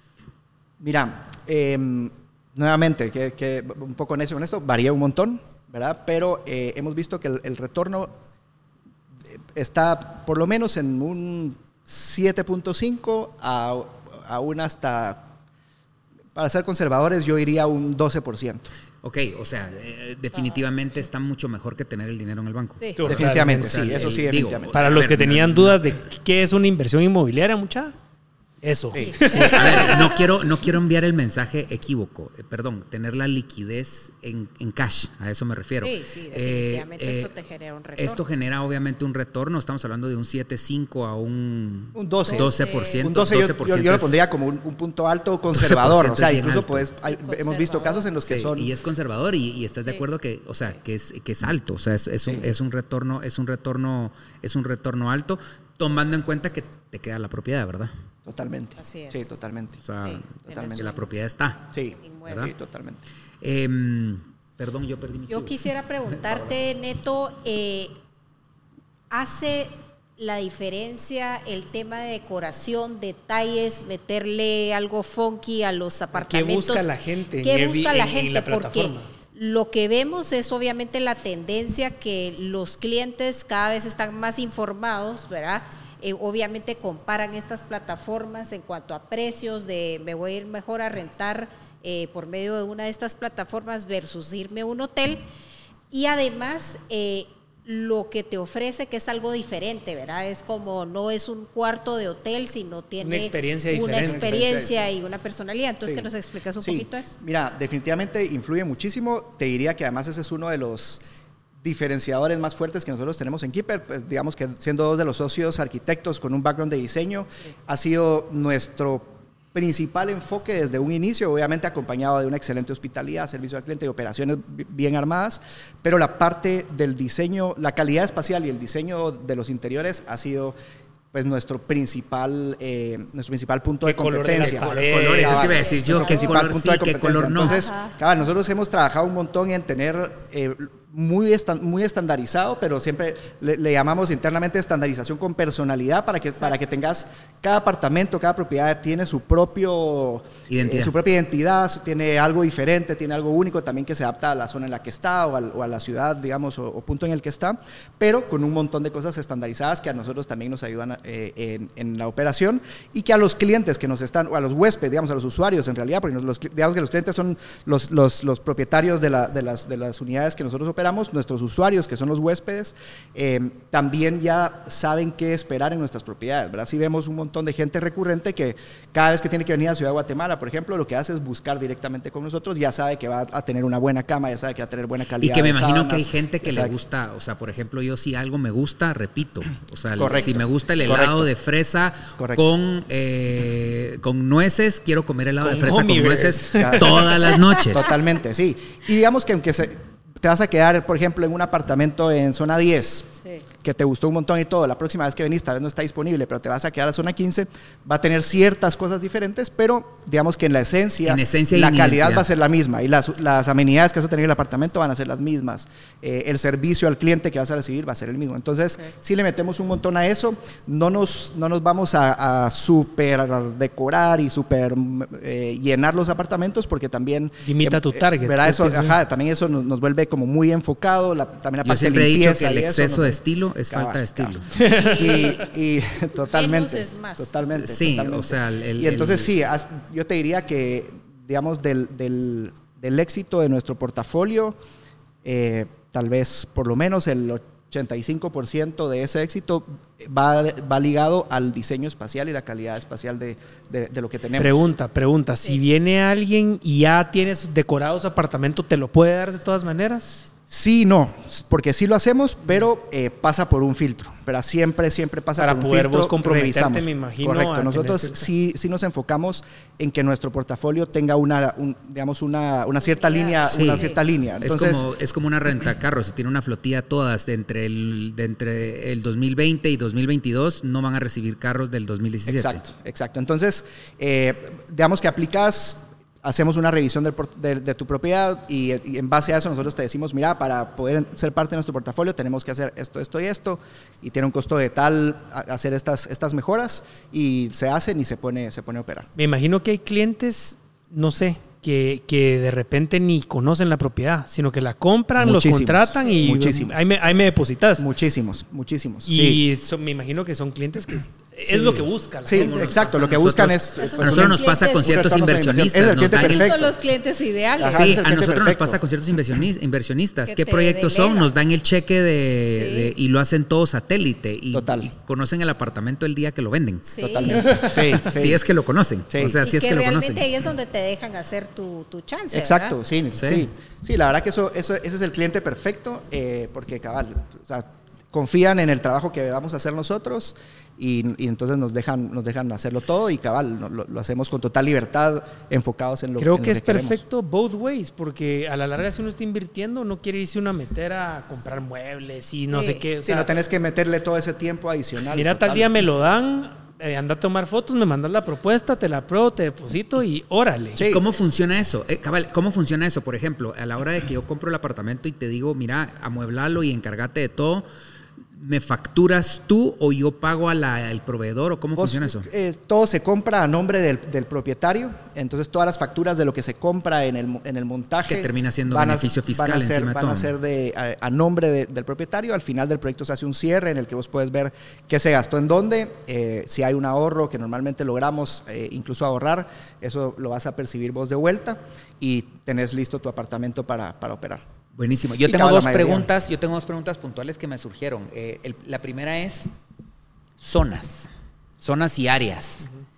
Mira, em, nuevamente, que, un poco necio con esto, varía un montón, ¿verdad? Pero eh, hemos visto que el, retorno eh, está por lo menos en un 7.5 a, a un hasta, para ser conservadores, yo iría un 12%. Ok, o sea, eh, definitivamente está mucho mejor que tener el dinero en el banco. Sí. Definitivamente, sí, eso sí, definitivamente. Para los que tenían dudas de qué es una inversión inmobiliaria, mucha, eso. a ver, no quiero, no quiero enviar el mensaje equívoco. Eh, perdón, tener la liquidez en, en, cash, a eso me refiero. Sí, sí, definitivamente eh, esto te genera un retorno. Esto genera obviamente un retorno. Estamos hablando de un 7,5 a un, un 12. 12%. Un 12, yo, yo, lo pondría como un, punto alto conservador. O sea, incluso puedes, hemos visto casos en los que son. Y es conservador y, y estás de acuerdo que, o sea, que es, que es alto. O sea, es, es, un, es un retorno, es un retorno, es un retorno alto, tomando en cuenta que te queda la propiedad, ¿verdad? Totalmente. Así es. Sí, totalmente. O sea, totalmente. la propiedad está. Sí, sí totalmente. Em, perdón, yo perdí mi Yo quisiera preguntarte, Neto, eh, ¿hace la diferencia el tema de decoración, detalles, meterle algo funky a los apartamentos? ¿Qué busca la gente? ¿Qué busca la gente? Porque lo que vemos es obviamente la tendencia que los clientes cada vez están más informados, ¿verdad? Eh, obviamente comparan estas plataformas en cuanto a precios de me voy a ir mejor a rentar eh, por medio de una de estas plataformas versus irme a un hotel. Y además, eh, lo que te ofrece que es algo diferente, ¿verdad? Es como no es un cuarto de hotel, sino tiene una experiencia, una experiencia y una personalidad. Entonces, que nos explicas un poquito eso? Mira, definitivamente influye muchísimo. Te diría que además ese es uno de los diferenciadores más fuertes que nosotros tenemos en Keeper, pues, digamos que siendo dos de los socios arquitectos con un background de diseño, ha sido nuestro principal enfoque desde un inicio, obviamente acompañado de una excelente hospitalidad, servicio al cliente y operaciones bien armadas, pero la parte del diseño, la calidad espacial y el diseño de los interiores ha sido pues nuestro principal eh, nuestro principal punto de competencia. Color, colores, eso iba a decir yo, qué color sí, qué color no. Entonces, nosotros hemos trabajado un montón en tener eh, muy, muy estandarizado, pero siempre le, llamamos internamente estandarización con personalidad para que, para que tengas cada apartamento, cada propiedad tiene su, propio, eh, su propia identidad, tiene algo diferente, tiene algo único también que se adapta a la zona en la que está o a, la ciudad, digamos, o, punto en el que está, pero con un montón de cosas estandarizadas que a nosotros también nos ayudan eh, en, la operación y que a los clientes que nos están, o a los huéspedes, digamos, a los usuarios en realidad, porque los, digamos que los clientes son los, los, los propietarios de, la, de, las, de las unidades que nosotros operamos, nuestros usuarios, que son los huéspedes, eh, también ya saben qué esperar en nuestras propiedades, ¿verdad? Si vemos un montón de gente recurrente que cada vez que tiene que venir a Ciudad de Guatemala, por ejemplo, lo que hace es buscar directamente con nosotros, ya sabe que va a tener una buena cama, ya sabe que va a tener buena calidad. Y que me imagino que hay gente que le gusta, o sea, por ejemplo, yo si algo me gusta, repito, o sea, si me gusta el helado de fresa con, eh, con nueces, quiero comer helado de fresa con nueces todas las noches. Totalmente, sí. Y digamos que aunque se, te vas a quedar, por ejemplo, en un apartamento en zona 10, que te gustó un montón y todo, la próxima vez que venís tal vez no está disponible, pero te vas a quedar a zona 15, va a tener ciertas cosas diferentes, pero digamos que en la esencia, la calidad va a ser la misma y las, las, amenidades que vas a tener en el apartamento van a ser las mismas. Eh, el servicio al cliente que vas a recibir va a ser el mismo. Entonces, si le metemos un montón a eso, no nos, no nos vamos a, a super decorar y super eh, llenar los apartamentos porque también... Limita tu target. Eso, ajá, también eso nos, vuelve como muy enfocado, la, también la parte siempre he dicho que el exceso de estilo es falta de estilo. Y, totalmente. Totalmente. Sí, o sea, y entonces sí, yo te diría que, digamos, del, del, éxito de nuestro portafolio, eh, tal vez por lo menos el 85% de ese éxito va, va, ligado al diseño espacial y la calidad espacial de, de, lo que tenemos. Pregunta, pregunta, si viene alguien y ya tienes decorados apartamento, ¿te lo puede dar de todas maneras? Sí, no, porque sí lo hacemos, pero eh, pasa por un filtro. Pero siempre, siempre pasa por un poder filtro. Vos comprometerte, me imagino. Correcto. Nosotros sí, sí nos enfocamos en que nuestro portafolio tenga una, digamos, una, una cierta línea, una cierta línea. Entonces, es como, es como una renta carros. Si tiene una flotilla todas de entre el, de entre el 2020 y 2022, no van a recibir carros del 2017. Exacto, exacto. Entonces, eh, digamos que aplicas hacemos una revisión de, tu propiedad y, en base a eso nosotros te decimos, mira, para poder ser parte de nuestro portafolio tenemos que hacer esto, esto y esto y tiene un costo de tal hacer estas, estas mejoras y se hacen y se pone, se pone a operar. Me imagino que hay clientes, no sé, que, que, de repente ni conocen la propiedad, sino que la compran, los contratan y ahí me, ahí me depositas. Muchísimos, muchísimos. Y me imagino que son clientes que es lo que buscan. Sí, exacto. Lo que buscan es. nosotros nos pasa con ciertos inversionistas. son los clientes ideales. sí, a nosotros nos pasa con ciertos inversionistas. ¿Qué proyectos son? Nos dan el cheque de, y lo hacen todo satélite. Y, conocen el apartamento el día que lo venden. Totalmente. Sí, Si es que lo conocen. O sea, si es que lo conocen. ahí es donde te dejan hacer tu, tu chance. Exacto, sí, sí. Sí, la verdad que eso, eso, ese es el cliente perfecto, eh, porque cabal, o sea, confían en el trabajo que vamos a hacer nosotros y, entonces nos dejan, nos dejan hacerlo todo y cabal, lo, hacemos con total libertad, enfocados en lo, Creo que es perfecto both ways, porque a la larga si uno está invirtiendo no quiere irse uno a meter a comprar muebles y no sé qué. si no tenés que meterle todo ese tiempo adicional. Mira, tal día me lo dan, eh, anda a tomar fotos, me mandas la propuesta, te la apruebo, te deposito y órale. ¿Cómo funciona eso? Eh, cabal, ¿Cómo funciona eso? Por ejemplo, a la hora de que yo compro el apartamento y te digo, mira, amueblalo y encárgate de todo ¿Me facturas tú o yo pago al proveedor o cómo funciona eso? Eh, todo se compra a nombre del, propietario, entonces todas las facturas de lo que se compra en el, en el montaje... Que termina siendo beneficio fiscal van a ser, encima Van a ser de, a, nombre del propietario, al final del proyecto se hace un cierre en el que vos puedes ver qué se gastó en dónde, eh, si hay un ahorro que normalmente logramos eh, incluso ahorrar, eso lo vas a percibir vos de vuelta y tenés listo tu apartamento para, para operar. Buenísimo. Yo tengo dos preguntas, yo tengo dos preguntas puntuales que me surgieron. Eh, la primera es zonas, zonas y áreas.